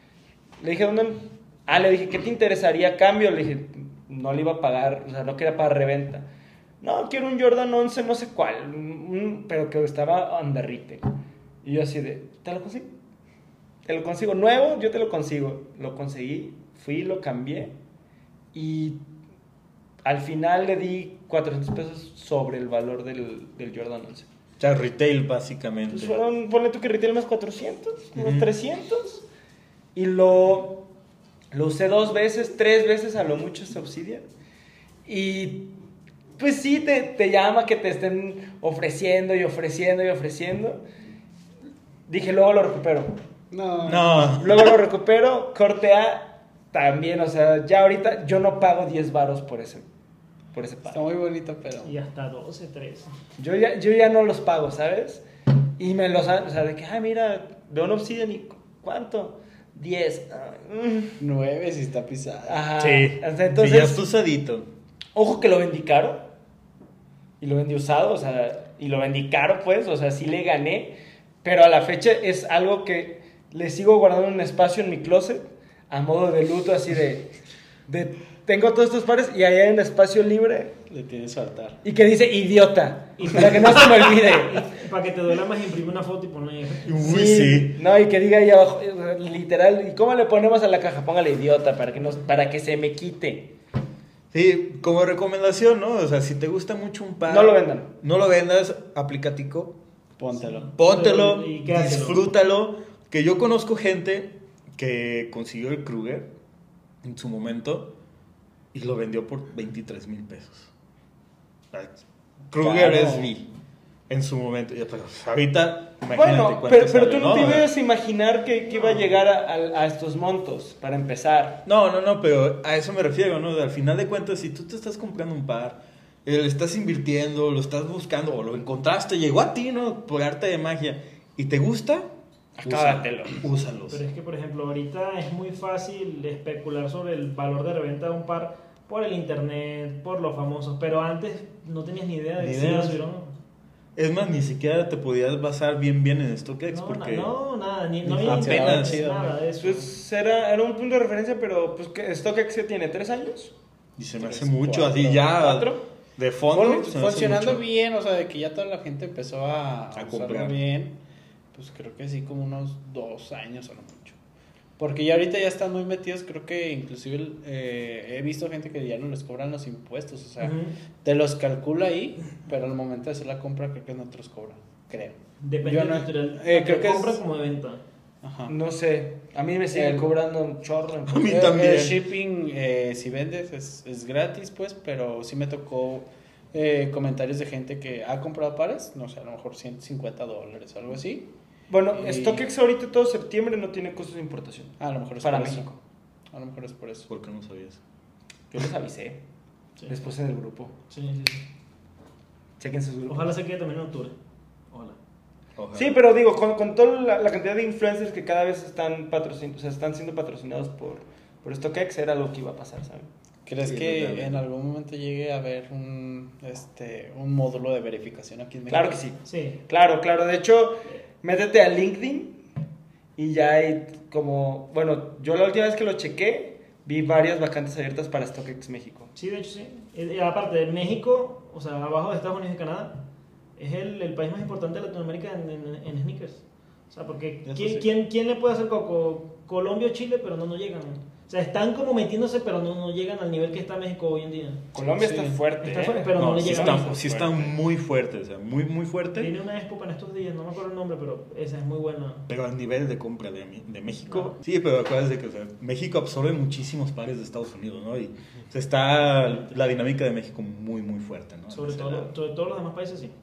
Le dije, ¿dónde? Ah, le dije, ¿qué te interesaría a cambio? Le dije, no le iba a pagar, o sea, no quería pagar reventa. No, quiero un Jordan 11, no sé cuál, un- pero que estaba under retail. Y yo así de, ¿te lo consigo? Te lo consigo, nuevo, yo te lo consigo. Lo conseguí, fui, lo cambié y al final le di 400 pesos sobre el valor del, del Jordan 11. O sea, retail básicamente. Pues fueron, ponle tú que retail más 400, más Ujú. 300. Y lo, lo usé dos veces, tres veces a lo mucho esta Obsidian. Y pues sí, te, te llama que te estén ofreciendo y ofreciendo y ofreciendo. Dije, luego lo recupero. No. No, Luego lo recupero, corte A también. O sea, ya ahorita yo no pago 10 varos por ese, por ese par. Está muy bonito, pero. Y hasta 12, 13. Yo ya, yo ya no los pago, ¿sabes? Y me los han, o sea, de que, ah, mira, veo un obsidian y cu- ¿cuánto? 10. Ah, mm. Nueve si está pisada. Ajá. O sí. sea, sí, ya Entonces, está usadito. ojo que lo vendí caro. Y lo vendí usado, o sea, y lo vendí caro, pues, o sea, sí le gané. Pero a la fecha es algo que le sigo guardando un espacio en mi closet, a modo de luto, así de. de tengo todos estos pares y ahí hay un espacio libre. Le tienes su altar. Y que dice idiota. Y para que no se me olvide. Para que te duela más, imprime una foto y ponle. Uy, sí. No, y que diga ahí abajo, eh, literal, ¿y cómo le ponemos a la caja? Póngale idiota para que, no, para que se me quite. Sí, como recomendación, ¿no? O sea, si te gusta mucho un par. No lo vendan. No lo vendas, aplicatico. Póntelo. Póntelo, Y quédatelo. disfrútalo. Que yo conozco gente que consiguió el Kruger en su momento y lo vendió por 23 mil pesos. Kruger Claro. es mi en su momento. Ya, pero ahorita, imagínate Bueno, cuánto pero, pero sale, tú no, te O sea, ibas a imaginar que, que iba a llegar a, a- a estos montos, para empezar. No, no, no, pero a eso me refiero, ¿no? Al final de cuentas, si tú te estás comprando un par, eh, le estás invirtiendo, lo estás buscando, o lo encontraste, llegó a ti, ¿no? Por arte de magia, y te gusta, Acábatelo. úsalos. Pero es que, por ejemplo, ahorita es muy fácil especular sobre el valor de reventa de un par por el internet, por los famosos, pero antes no tenías ni idea de Ni si idea. la subieron o no. Es más, ni siquiera te podías basar bien bien en StockX no, porque... No, nada, ni, ni no había funcionaba internet, chido, nada de eso. Pues era, era un punto de referencia, pero pues que StockX que tiene tres años. Y se me Tres, hace mucho, cuatro, así ya. cuatro. De fondo. Fun- se me hace funcionando mucho. bien, o sea, de que ya toda la gente empezó a, usarlo comprar. bien, pues creo que sí, como unos dos años o no mucho. Porque ya ahorita ya están muy metidos, creo que inclusive eh, he visto gente que ya no les cobran los impuestos, o sea, Ujú. te los calcula ahí, pero al momento de hacer la compra creo que no te los cobran, creo. Depende Yo del no- editorial. eh, tanto creo de que compra es- como de venta. Ajá. No sé, a mí me siguen Ah. El- cobrando un chorro. en- A mí El- también. El shipping, eh, si vendes, es, es gratis, pues, pero sí me tocó eh, comentarios de gente que ha comprado pares, no sé, a lo mejor 150 dólares o algo así. Bueno, Y- StockX ahorita todo septiembre no tiene costos de importación. Ah, a lo mejor es Para por México. eso. A lo mejor es por eso. ¿Por qué no sabías? Yo les avisé. Sí. Después en el grupo. Sí, sí, sí. Chequen sus grupos. Ojalá se quede también en octubre. Ojalá. Ojalá. Sí, pero digo, con, con toda la, la cantidad de influencers que cada vez están patrocin o sea, están siendo patrocinados por, por StockX, era lo que iba a pasar, ¿saben? ¿Crees Sí, que totalmente. en algún momento llegue a haber un, este, un módulo de verificación aquí en México? Claro que sí. Sí. Claro, claro. De hecho, métete a LinkedIn y ya hay como. Bueno, yo la última vez que lo chequé, vi varias vacantes abiertas para StockX México. Sí, de hecho sí. Eh, aparte de México, o sea, abajo de Estados Unidos y Canadá, es el, el país más importante de Latinoamérica en, en- en sneakers. O sea, porque Eso ¿quién, sí. quién, quién le puede hacer coco? Colombia o Chile, pero no, no llegan. O sea, están como metiéndose, pero no, no llegan al nivel que está México hoy en día. Colombia Sí. está fuerte. Está ¿eh? fuerte, pero no, No, le sí llegan. está- están, sí están muy fuertes, o sea, muy, muy fuertes. Tiene una expo para estos días, no me acuerdo el nombre, pero esa es muy buena. Pero al nivel de compra de, Mi- de México. Sí, pero acuérdense que o sea, México absorbe muchísimos pares de Estados Unidos, ¿no? Y o sea, está la dinámica de México muy, muy fuerte, ¿no? Sobre Ese lado. todo, sobre todos los demás países, sí.